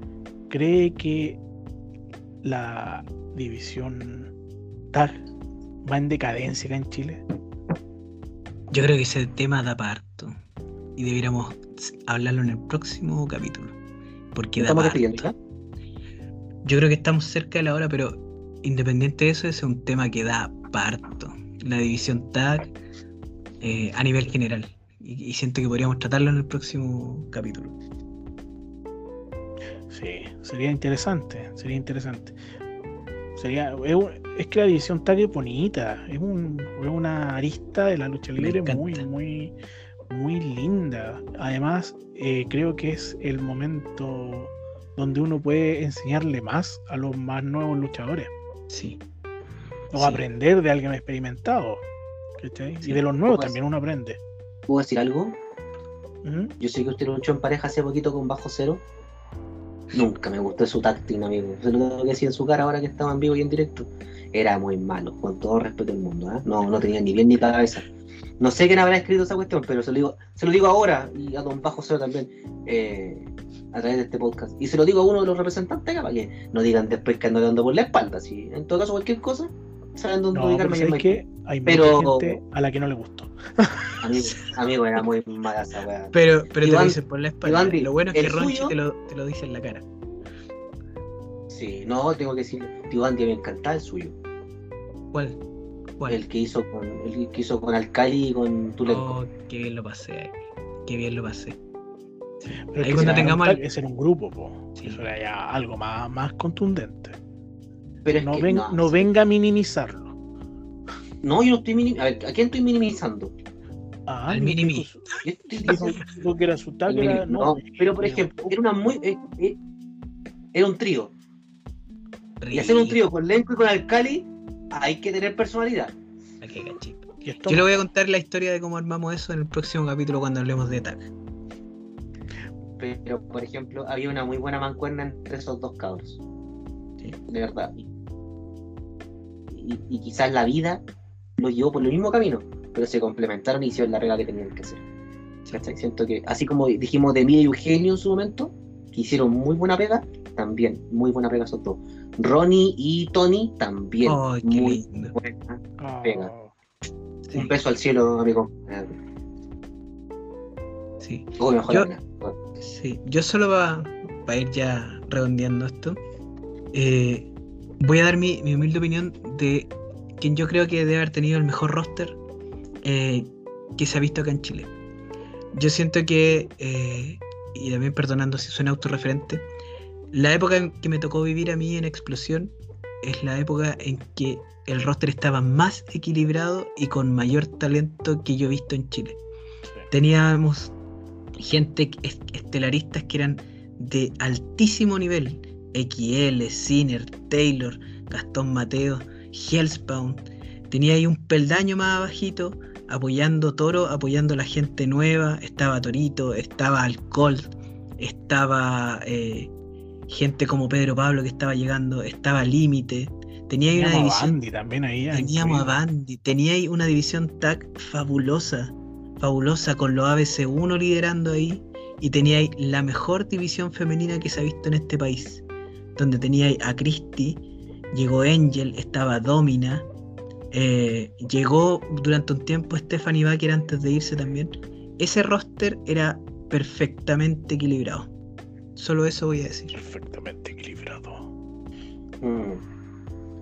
¿cree que la división TAG va en decadencia acá en Chile? Yo creo que ese tema da parto y debiéramos hablarlo en el próximo capítulo. Porque da parto. Yo creo que estamos cerca de la hora, pero independiente de eso, es un tema que da parto. La división TAG eh, a nivel general. Y, siento que podríamos tratarlo en el próximo capítulo. Sí, sería interesante, sería interesante. Sería, es, que la división TAG es bonita, es, una arista de la lucha libre muy, muy, muy linda. Además, eh, creo que es el momento donde uno puede enseñarle más a los más nuevos luchadores. Sí. O aprender de alguien experimentado. Y de los nuevos también uno aprende. ¿Puedo decir algo? ¿Mm? Yo sé que usted luchó en pareja hace poquito con Bajo Cero. Nunca me gustó su táctil, amigo. Se lo que decir en su cara ahora que estaba en vivo y en directo. Era muy malo, con todo respeto del mundo. ¿eh? No, no tenía ni bien ni cabeza. No sé quién habrá escrito esa cuestión, pero se lo digo, se lo digo ahora y a Don Bajo Cero también. Eh, a través de este podcast. Y se lo digo a uno de los representantes para que no digan después que ando dando por la espalda. Si en todo caso, cualquier cosa, saben dónde no, ubicarme. Pero que hay pero... gente a la que no le gustó. amigo, amigo era muy mala esa weá. Pero, pero te lo dicen por la espalda. lo bueno es que Ronchi te, lo, te lo dice en la cara. Sí, no, tengo que decir, tío Andy me encantaba el suyo. ¿Cuál? ¿Cuál? El que hizo con, el que hizo con Alcali y con Tulenco. Oh, qué bien lo pasé, qué bien lo pasé. Pero Ahí cuando tengamos. El... Es en un grupo, po. Eso era ya algo más, más contundente. Pero no, no, venga a minimizarlo. No, yo no estoy minimizando. A ver, ¿a quién estoy minimizando? Ah, al minimi. Dijo que era su tag. no, pero por ejemplo, era una muy. Eh, eh, era un trío. Y hacer un trío con Lenco y con Alcali, hay que tener personalidad. Yo le voy a contar la historia de cómo armamos eso en el próximo capítulo cuando hablemos de tag pero por ejemplo, había una muy buena mancuerna entre esos dos cabros. De verdad. Y, quizás la vida los llevó por el mismo camino, pero se complementaron y hicieron la regla que tenían que hacer. Siento que, así como dijimos de mí y Eugenio en su momento, que hicieron muy buena pega, también, muy buena pega esos dos. Ronnie y Tony también. muy buena pega. Oh. Un beso al cielo, amigo. Sí. mejor Sí, yo solo para ir ya redondeando esto, eh, voy a dar mi, humilde opinión de quien yo creo que debe haber tenido el mejor roster eh, que se ha visto acá en Chile. Yo siento que, eh, y también perdonando si suena autorreferente, la época que me tocó vivir a mí en Explosión es la época en que el roster estaba más equilibrado y con mayor talento que yo he visto en Chile. Teníamos gente estelaristas que eran de altísimo nivel. XL, Sinner, Taylor, Gastón Mateo, Hellspawn. Tenía ahí un peldaño más abajito, apoyando Toro, apoyando a la gente nueva. Estaba Torito, estaba Alcohol, estaba eh, gente como Pedro Pablo que estaba llegando, estaba Límite, tenía ahí una a división. Bandy también ahí. ah, Teníamos a. Bandy, tenía ahí una división tag fabulosa, fabulosa, con los ABC1 liderando ahí, y tenía ahí la mejor división femenina que se ha visto en este país, donde tenía a Christy, llegó Angel, estaba Domina, eh, llegó durante un tiempo Stephanie Baker antes de irse también. Ese roster era perfectamente equilibrado. Solo eso voy a decir. Perfectamente equilibrado. Mm.